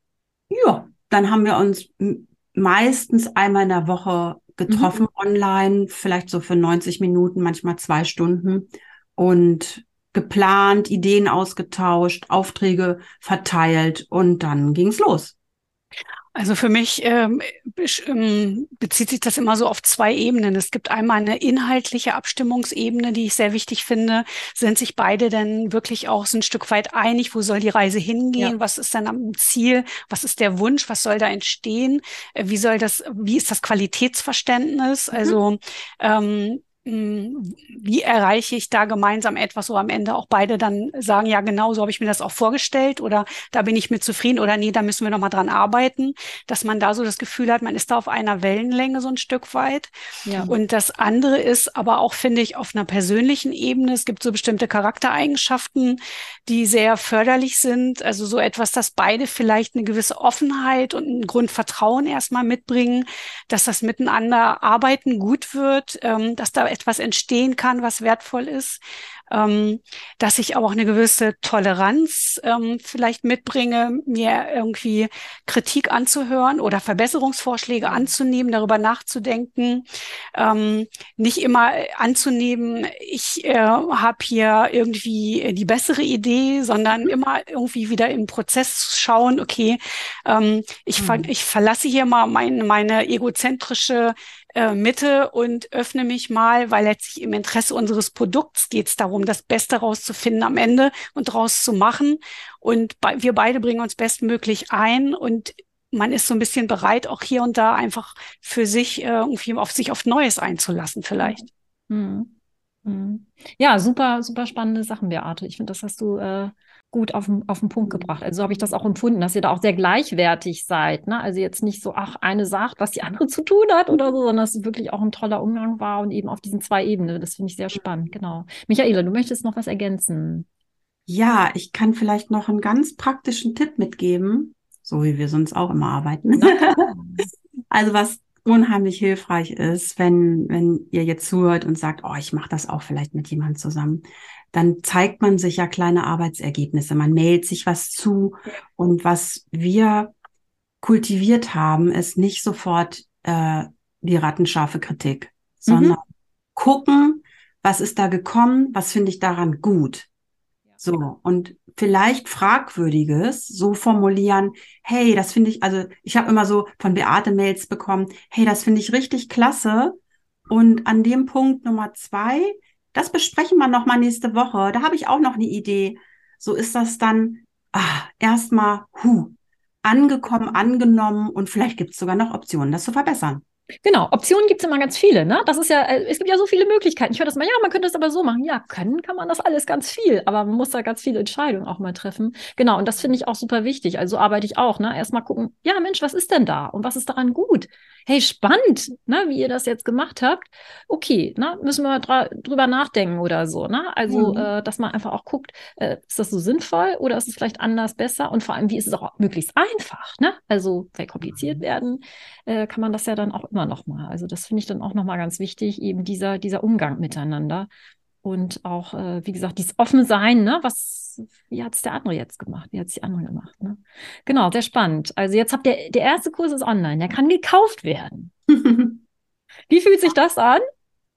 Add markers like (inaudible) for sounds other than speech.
ja, dann haben wir uns meistens einmal in der Woche getroffen mhm. online, vielleicht so für 90 Minuten, manchmal zwei Stunden und geplant, Ideen ausgetauscht, Aufträge verteilt und dann ging's los. Also für mich ähm, ähm, bezieht sich das immer so auf zwei Ebenen. Es gibt einmal eine inhaltliche Abstimmungsebene, die ich sehr wichtig finde. Sind sich beide denn wirklich auch so ein Stück weit einig? Wo soll die Reise hingehen? Ja. Was ist dann am Ziel? Was ist der Wunsch? Was soll da entstehen? Äh, wie soll das, wie ist das Qualitätsverständnis? Mhm. Also ähm, hm, wie erreiche ich da gemeinsam etwas, wo am Ende auch beide dann sagen, ja, genau so habe ich mir das auch vorgestellt oder da bin ich mit zufrieden oder nee, da müssen wir nochmal dran arbeiten, dass man da so das Gefühl hat, man ist da auf einer Wellenlänge so ein Stück weit. Ja. Und das andere ist aber auch, finde ich, auf einer persönlichen Ebene. Es gibt so bestimmte Charaktereigenschaften, die sehr förderlich sind. Also so etwas, dass beide vielleicht eine gewisse Offenheit und ein Grundvertrauen erstmal mitbringen, dass das miteinander arbeiten gut wird, ähm, dass da etwas entstehen kann, was wertvoll ist, ähm, dass ich auch eine gewisse Toleranz ähm, vielleicht mitbringe, mir irgendwie Kritik anzuhören oder Verbesserungsvorschläge anzunehmen, darüber nachzudenken, ähm, nicht immer anzunehmen, ich äh, habe hier irgendwie die bessere Idee, sondern immer irgendwie wieder im Prozess zu schauen, okay, ähm, ich, ver mhm. ich verlasse hier mal mein, meine egozentrische äh, Mitte und öffne mich mal, weil letztlich im Interesse unseres Produkts geht es darum, das Beste rauszufinden am Ende und draus zu machen. Und bei, wir beide bringen uns bestmöglich ein und man ist so ein bisschen bereit, auch hier und da einfach für sich äh, irgendwie auf sich auf Neues einzulassen, vielleicht. Mhm. Mhm. Ja, super, super spannende Sachen, Beate. Ich finde, das hast du äh, gut auf, auf den Punkt gebracht. Also so habe ich das auch empfunden, dass ihr da auch sehr gleichwertig seid. Ne? Also jetzt nicht so, ach, eine sagt, was die andere (laughs) zu tun hat oder so, sondern dass es wirklich auch ein toller Umgang war und eben auf diesen zwei Ebenen. Das finde ich sehr spannend, genau. Michaela, du möchtest noch was ergänzen? Ja, ich kann vielleicht noch einen ganz praktischen Tipp mitgeben, so wie wir sonst auch immer arbeiten. (laughs) also was unheimlich hilfreich ist, wenn, wenn ihr jetzt zuhört und sagt, oh, ich mache das auch vielleicht mit jemandem zusammen dann zeigt man sich ja kleine Arbeitsergebnisse. Man mailt sich was zu. Und was wir kultiviert haben, ist nicht sofort äh, die rattenscharfe Kritik, sondern mhm. gucken, was ist da gekommen, was finde ich daran gut. So, und vielleicht Fragwürdiges so formulieren, hey, das finde ich, also ich habe immer so von Beate Mails bekommen, hey, das finde ich richtig klasse. Und an dem Punkt Nummer zwei, das besprechen wir noch mal nächste Woche. Da habe ich auch noch eine Idee. So ist das dann ah, erstmal hu, angekommen, angenommen und vielleicht gibt es sogar noch Optionen, das zu verbessern. Genau, Optionen gibt es immer ganz viele, ne? Das ist ja, äh, es gibt ja so viele Möglichkeiten. Ich höre das mal, ja, man könnte es aber so machen. Ja, können kann man das alles ganz viel, aber man muss da ganz viele Entscheidungen auch mal treffen. Genau, und das finde ich auch super wichtig. Also arbeite ich auch, ne? Erstmal gucken, ja, Mensch, was ist denn da und was ist daran gut? Hey, spannend, ne, wie ihr das jetzt gemacht habt. Okay, ne, müssen wir drüber nachdenken oder so, ne? Also, mhm. äh, dass man einfach auch guckt, äh, ist das so sinnvoll oder ist es vielleicht anders besser? Und vor allem, wie ist es auch möglichst einfach, ne? Also, weil kompliziert mhm. werden, äh, kann man das ja dann auch immer noch mal. Also das finde ich dann auch noch mal ganz wichtig, eben dieser, dieser Umgang miteinander. Und auch, äh, wie gesagt, dieses offene Sein, ne? Was, wie hat es der andere jetzt gemacht? Wie hat es die andere gemacht? Ne? Genau, sehr spannend. Also jetzt habt ihr, der erste Kurs ist online, der kann gekauft werden. (laughs) wie fühlt sich das an?